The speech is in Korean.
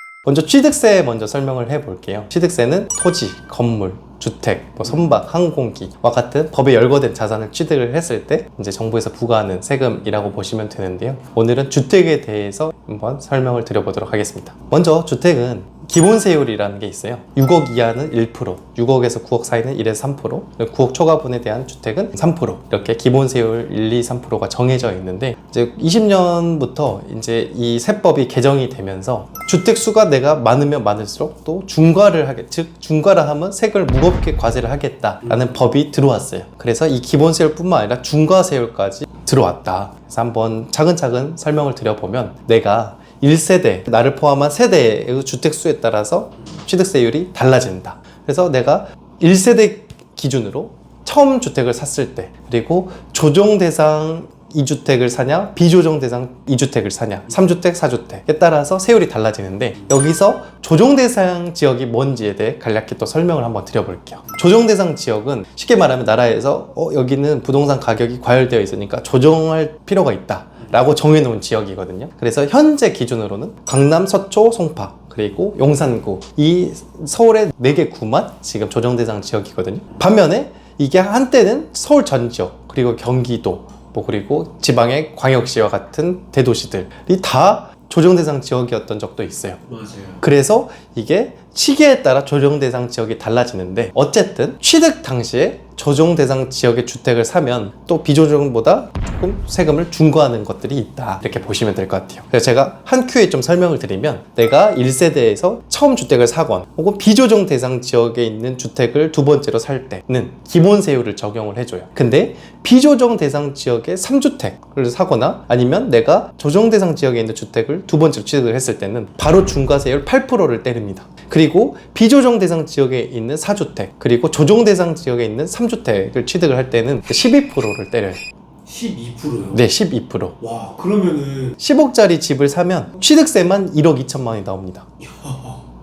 먼저 취득세 먼저 설명을 해볼게요. 취득세는 토지, 건물, 주택, 뭐 선박, 항공기와 같은 법에 열거된 자산을 취득을 했을 때 이제 정부에서 부과하는 세금이라고 보시면 되는데요. 오늘은 주택에 대해서 한번 설명을 드려보도록 하겠습니다. 먼저 주택은 기본 세율이라는 게 있어요. 6억 이하는 1%, 6억에서 9억 사이는 1에서 3%, 9억 초과분에 대한 주택은 3% 이렇게 기본 세율 1, 2, 3%가 정해져 있는데 이제 20년부터 이제 이 세법이 개정이 되면서 주택 수가 내가 많으면 많을수록 또 중과를 하게 즉 중과를 하면 세금을 무겁게 과세를 하겠다라는 법이 들어왔어요. 그래서 이 기본 세율뿐만 아니라 중과 세율까지 들어왔다. 그래서 한번 차근차근 설명을 드려보면 내가 1세대, 나를 포함한 세대의 주택수에 따라서 취득세율이 달라진다. 그래서 내가 1세대 기준으로 처음 주택을 샀을 때, 그리고 조정 대상 2주택을 사냐, 비조정 대상 2주택을 사냐, 3주택, 4주택에 따라서 세율이 달라지는데, 여기서 조정 대상 지역이 뭔지에 대해 간략히 또 설명을 한번 드려볼게요. 조정 대상 지역은 쉽게 말하면 나라에서, 어, 여기는 부동산 가격이 과열되어 있으니까 조정할 필요가 있다. 라고 정해놓은 지역이거든요. 그래서 현재 기준으로는 강남, 서초, 송파, 그리고 용산구 이 서울의 4개 구만 지금 조정 대상 지역이거든요. 반면에 이게 한때는 서울 전 지역 그리고 경기도 뭐 그리고 지방의 광역시와 같은 대도시들이 다 조정 대상 지역이었던 적도 있어요. 맞아요. 그래서 이게 시기에 따라 조정 대상 지역이 달라지는데 어쨌든 취득 당시에 조정 대상 지역의 주택을 사면 또 비조정보다 조금 세금을 중과하는 것들이 있다. 이렇게 보시면 될 것 같아요. 그래서 제가 한 큐에 좀 설명을 드리면 내가 1세대에서 처음 주택을 사건 혹은 비조정 대상 지역에 있는 주택을 두 번째로 살 때는 기본 세율을 적용을 해줘요. 근데 비조정 대상 지역의 3주택을 사거나 아니면 내가 조정 대상 지역에 있는 주택을 두 번째로 취득을 했을 때는 바로 중과세율 8%를 때립니다 그리고 비조정 대상 지역에 있는 4주택 그리고 조정 대상 지역에 있는 3주택을 취득을 할 때는 12%를 때려요. 12%요? 네 12%와 그러면은 10억짜리 집을 사면 취득세만 1억 2천만 원이 나옵니다.